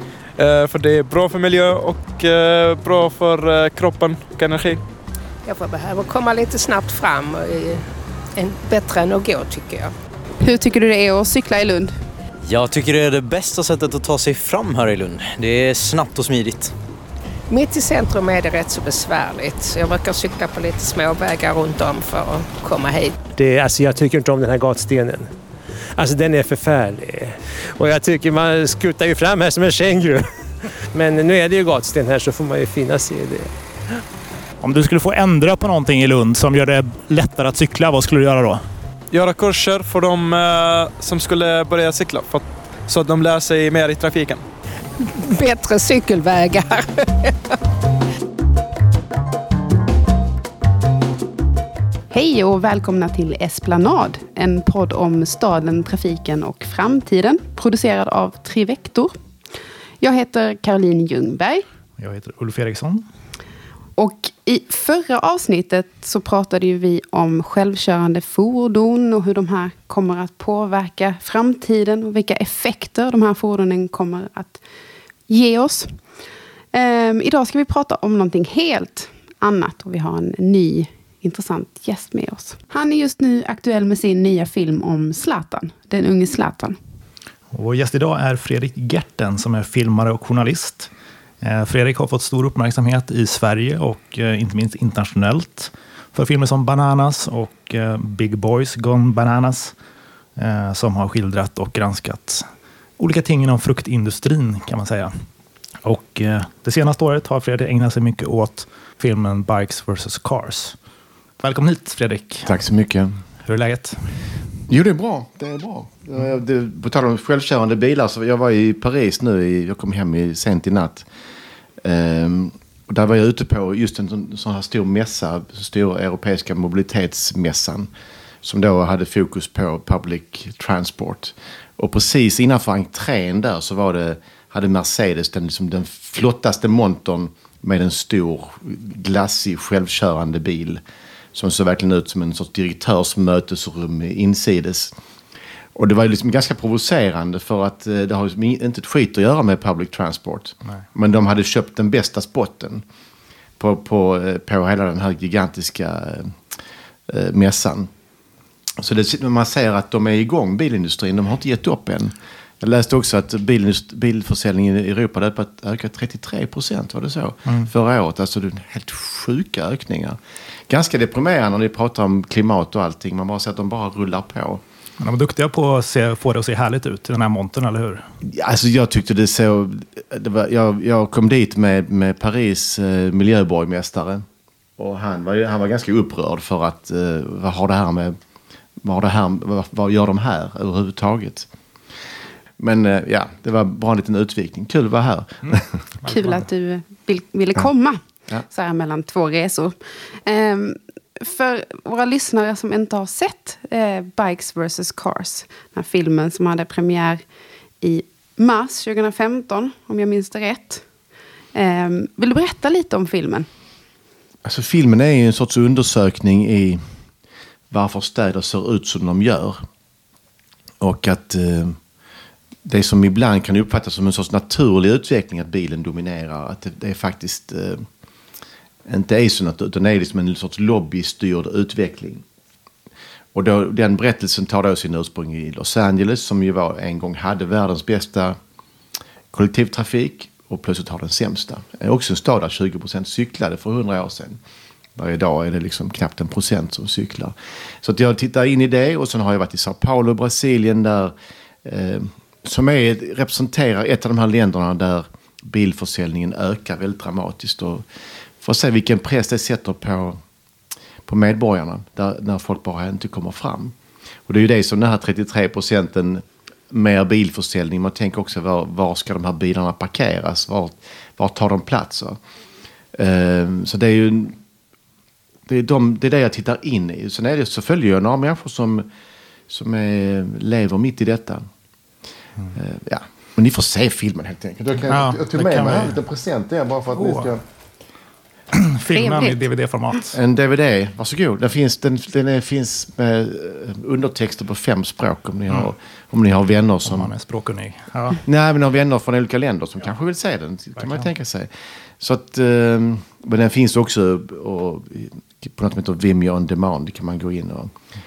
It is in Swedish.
Eh, för det är bra för miljö och eh, bra för eh, kroppen och energi. Jag får behöva komma lite snabbt fram. och, eh, En, bättre än att gå tycker jag. Hur tycker du det är att cykla i Lund? Jag tycker det är det bästa sättet att ta sig fram här i Lund. Det är snabbt och smidigt. Mitt i centrum är det rätt så besvärligt. Så jag brukar cykla på lite småvägar runt om för att komma hit. Det, alltså jag tycker inte om den här gatstenen. Alltså den är förfärlig. Och jag tycker man skuttar ju fram här som en känguru. Men nu är det ju gatsten här så får man ju finna sig i det. Om du skulle få ändra på någonting i Lund som gör det lättare att cykla, vad skulle du göra då? Göra kurser för de eh, som skulle börja cykla för att, så att de lär sig mer i trafiken. Bättre cykelvägar. Hej och välkomna till Esplanad, en podd om staden, trafiken och framtiden, producerad av Trivector. Jag heter Caroline Ljungberg Jag heter Ulf Eriksson. och i förra avsnittet så pratade ju vi om självkörande fordon och hur de här kommer att påverka framtiden och vilka effekter de här fordonen kommer att ge oss. Ehm, idag ska vi prata om någonting helt annat och vi har en ny intressant gäst med oss. Han är just nu aktuell med sin nya film om Zlatan, den unge Zlatan. Vår gäst idag är Fredrik Gerten som är filmare och journalist. Eh, Fredrik har fått stor uppmärksamhet i Sverige och eh, inte minst internationellt för filmer som Bananas och eh, Big Boys Gone Bananas som har skildrat och granskat olika ting inom fruktindustrin kan man säga. Och det senaste året har Fredrik ägnat sig mycket åt filmen Bikes vs Cars. Välkommen hit Fredrik. Tack så mycket. Hur är läget? Jo, det är bra. Det är bra. Jag- Det, på tal om självkörande bilar, så jag var i Paris nu. I, jag kom hem i, sent i natt. Ehm, och där var jag ute på just en sån, här stor mässa, stor europeiska mobilitetsmässan. Som då hade fokus på public transport. Och precis innanför entrén där så var det, hade Mercedes den, liksom den flottaste montern med en stor glassig självkörande bil. Som såg verkligen ut som en sorts direktörsmötesrum insides. Och det var ju liksom ganska provocerande för att eh, det har liksom in- inte ett skit att göra med public transport. Men de hade köpt den bästa spotten på, på, eh, på hela den här gigantiska eh, eh, mässan. Så det, man ser att de är igång, bilindustrin. De har inte gett upp än. Jag läste också att bilindust- bilförsäljningen i Europa hade ökat- ökat 33 procent, var det så? Förra året. Alltså det är helt sjuka ökningar. Ganska deprimerande när ni pratar om klimat och allting. Man bara ser att de bara rullar på. Men de är duktiga på att se, få det att se härligt ut i den här montern, eller hur? Alltså jag tyckte det såg... Det var, jag, jag kom dit med, med Paris eh, miljöborgmästare. Och han var, han var ganska upprörd för att eh, vad har det här med... Vad, har det här, vad, vad gör de här överhuvudtaget? Men eh, ja, det var bara en liten utvikning. Kul att vara här. Kul att du vill, ville komma Ja. så här mellan två resor. Ehm, för våra lyssnare som inte har sett eh, Bikes vs Cars, den här filmen som hade premiär i mars 2015, om jag minns det rätt. Eh, vill du berätta lite om filmen? Alltså filmen är ju en sorts undersökning i varför städer ser ut som de gör. Och att eh, det som ibland kan uppfattas som en sorts naturlig utveckling att bilen dominerar. Att det, det är faktiskt eh, inte är så naturligt utan det är liksom en sorts lobbystyrd utveckling. Och då, den berättelsen tar då sin ursprung i Los Angeles som ju var, en gång hade världens bästa kollektivtrafik och plötsligt har den sämsta. Det är också en stad där 20 procent cyklade för 100 år sedan. Varje dag är det liksom knappt en procent som cyklar. Så att jag tittar in i det och sen har jag varit i Sao Paulo, Brasilien där eh, som är, representerar ett av de här länderna där bilförsäljningen ökar väldigt dramatiskt. Och för att se vilken press det sätter på, på medborgarna där, när folk bara inte kommer fram. Och det är ju det som den här 33 procenten mer bilförsäljning. Man tänker också var, var ska de här bilarna parkeras? Var, var tar de plats? va? Eh, så det är ju det är, de, det är det jag tittar in i. Sen är det, så följer jag några människor som, som är, lever mitt i detta. Eh, ja. Men ni får se filmen helt enkelt. Jag, kan, Ja, jag tog med mig en liten present där bara för att ni Åh. ska... filmen i. DVD-format. En DVD, varsågod. Den finns, den, den är, finns med eh, undertexter på fem språk om ni har, om ni har vänner Mm. Om som... man är språkkunnig. Ja. Nej, men har vänner från olika länder som kanske vill se den. kan man verkligen. tänka sig. Så att, eh, men den finns också och, på något som heter Vimeo on demand. kan man gå in och...